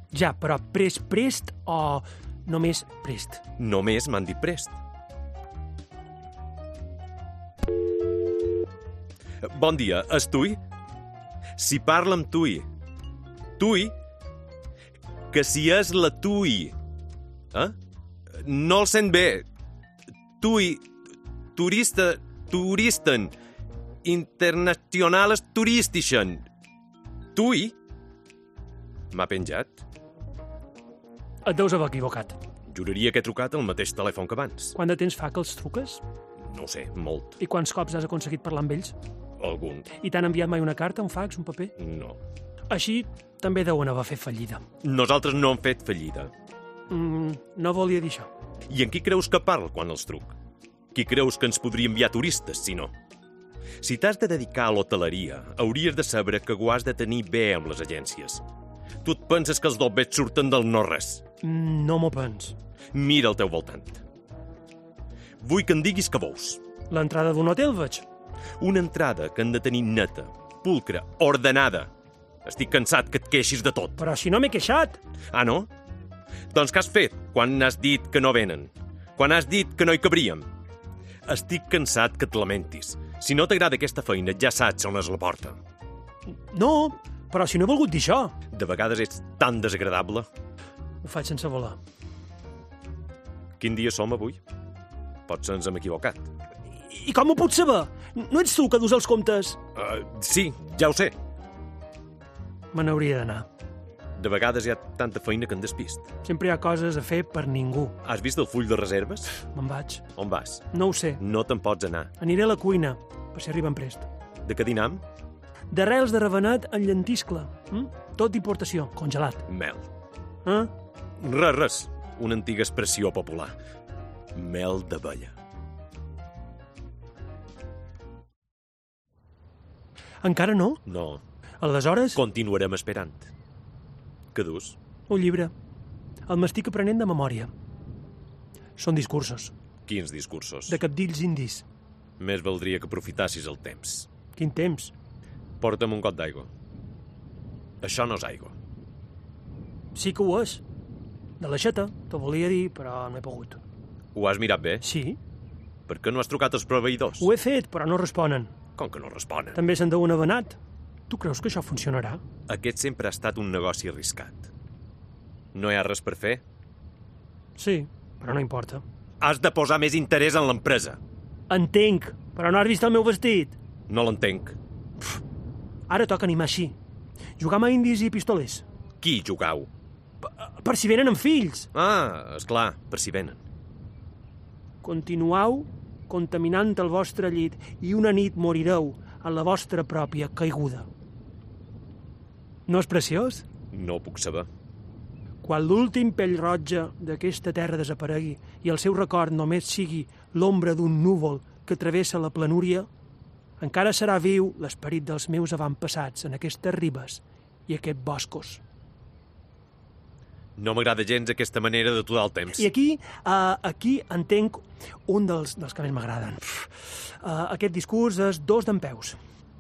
Ja, però prest, prest o només prest? Només m'han dit prest. Bon dia, és Tui? Si parla amb Tui. Tui? Que si és la Tui. Eh? No el sent bé. Tui, turista, turisten, internacionales turistischen. Tui? M'ha penjat? Et deus haver equivocat. Juraria que he trucat al mateix telèfon que abans. Quant de temps fa que els truques? No ho sé, molt. I quants cops has aconseguit parlar amb ells? Algun, I t'han enviat mai una carta, un fax, un paper? no. Així també deuen haver fet fallida. Nosaltres no hem fet fallida. Mm, no volia dir això. I en qui creus que parla quan els truc? Qui creus que ens podria enviar turistes, si no? Si t'has de dedicar a l'hoteleria, hauries de saber que ho has de tenir bé amb les agències. Tu et penses que els dobbets surten del no-res. Mm, No m'ho pens. Mira al teu voltant. Vull que em diguis que veus. L'entrada d'un hotel, veig. Una entrada que han de tenir neta, pulcra, ordenada. Estic cansat que et queixis de tot. Però si no m'he queixat. Ah, no? Doncs què has fet quan has dit que no venen? Quan has dit que no hi cabríem? Estic cansat que et lamentis. Si no t'agrada aquesta feina, ja saps on és la porta. No, però si no he volgut dir això. De vegades ets tan desagradable. Ho faig sense voler. Quin dia som avui? Potser ens hem equivocat. I com ho puc saber? No ets tu que dus els comptes? Uh, sí, ja ho sé. Me n'hauria d'anar. De vegades hi ha tanta feina que en despist. Sempre hi ha coses a fer per ningú. Has vist el full de reserves? Me'n vaig. On vas? No ho sé. No te'n pots anar. Aniré a la cuina, per si arriben prest. De què dinam? D'arrels de ravenat en llentiscle. Mm? Tot importació, congelat. Mel. Eh? Res, res. Una antiga expressió popular. Mel d'abella. Encara no? No, Aleshores, Continuarem esperant. Que dus? un llibre. El m'estic aprenent de memòria. Són discursos, Quins discursos? de capdills indis. Més valdria que aprofitassis el temps. Quin temps. Porta'm un got d'aigua. Això no és aigua. Sí que ho és. De l'aixeta, t'ho volia dir, però no he pogut. Ho has mirat bé? Sí, Per què no has trucat als proveïdors? ho he fet, però no responen. Com que no responen? També se'n deuen avenat. Tu creus que això funcionarà? Aquest sempre ha estat un negoci arriscat. No hi ha res per fer? Sí, però no importa. Has de posar més interès en l'empresa. Entenc, però no has vist el meu vestit. No l'entenc. Ara toca animar així. Jugar amb indis i pistolers. Qui hi jugau? Per si venen amb fills. Ah, és clar, per si venen. Continuau contaminant el vostre llit i una nit morireu a la vostra pròpia caiguda. No és preciós? No ho puc saber. Quan l'últim pell roja d'aquesta terra desaparegui i el seu record només sigui l'ombra d'un núvol que travessa la planúria, encara serà viu l'esperit dels meus avantpassats en aquestes ribes i aquests boscos. No m'agrada gens aquesta manera d'aturar el temps. I aquí, uh, aquí entenc un dels, dels que més m'agraden. Uh, aquest discurs és dos d'en peus.